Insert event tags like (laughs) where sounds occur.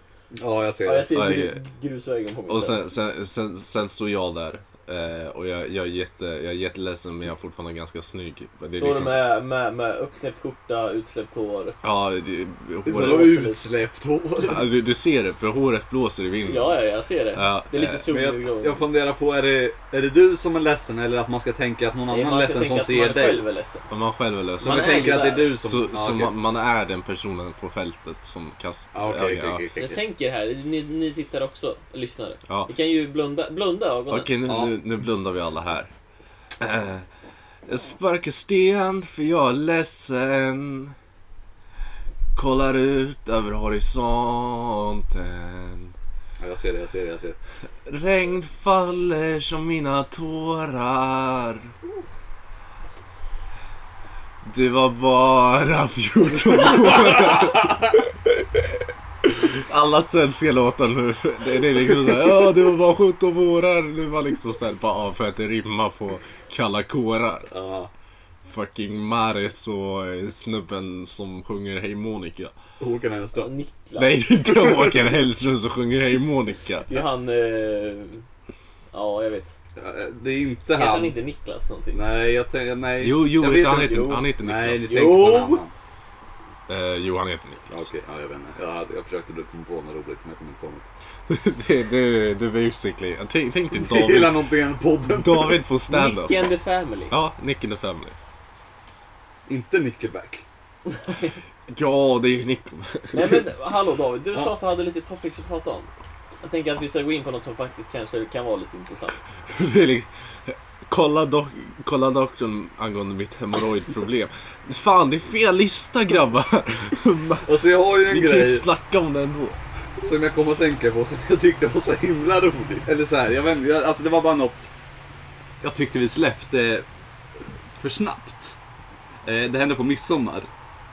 Ja, jag ser Ja, jag det. ser Okej. gru- grusvägen på mig. Och sen, sen, sen, sen står jag där eh, och jag, jag, är jätte, jag är jätteledsen men jag är fortfarande ganska snygg. Men Det är Står du liksom, med, med, med uppknäppt skjorta, utsläppt hår? ja, det, Vadå håret, utsläppt hår? Ja, du, du ser det för håret blåser i vinden. Ja, ja, jag ser det. Ja, det är lite eh, Men jag, jag solnedgång. funderar på, är det, är det du som är ledsen eller att man ska tänka att någon Nej, annan är man ska ledsen tänka som att man ser dig? själv är ledsen. Om man själv är ledsen. Så Man vi är tänker ju att det är där. du som... Så, ja, så okej. man, man är den personen på fältet som kastar... Ja, Okej, ja, okej, okej, Jag okej. tänker här, ni, ni tittar också, lyssnare. ja. Ni kan ju blunda, blunda ögonen. Okej, nu, Ja. nu, nu blundar vi alla här. Eh, jag sparkar sten för jag är ledsen. Kollar ut över horisonten. Ja, Jag ser det, jag ser det, jag ser det. Regn faller som mina tårar. Det var bara 14 år. Alla svenska låtar nu. Det, det är liksom såhär, ja det var bara 17 vårar. Nu var liksom såhär, bara för att det rimmar på kalla kårar. Ja. Fucking Maris och eh, snubben som sjunger Hej Monica. Håkan Hellström. Niklas. Nej, (laughs) det är inte Håkan Hellström som sjunger Hej Monica. Det är han... Eh... Ja, jag vet. eh, Det är inte Heter han. han inte Niklas någonting? Nej, jag tänkte... Nej. Jo, jo, Jag vet, vet han, inte, heter, jo. han heter Nej, Niklas. du tänkte på en Jo! annan. Eh, jo, han heter Niklas. Okej, ja, jag vet inte. Jag, hade, jag försökte komma på något roligt, men jag kom inte på något. (laughs) det, det, det är basically. Tänk, (laughs) tänk dig Jag gillar David, någonting i den podden. David på Nick stand-up. and the Family. Ja, Nick in the Family. Inte Nickelback. Ja, det är ju Nick. (laughs) Nej men hallå David, du Ja. sa att du hade lite topics att prata om. Jag tänker att vi ska gå in på något som faktiskt kanske kan vara lite intressant. Det är liksom, kolla, dok kolla doktorn angående mitt hemorrojdproblem. Fan, det är fel lista grabbar. (laughs) Alltså jag har ju en Vi kan ju grej snacka om det ändå. som jag kom att tänka på som jag tyckte var så himla roligt. Eller så här, jag vet inte, jag- alltså det var bara något jag tyckte vi släppte för snabbt. Eh, Det hände på midsommar.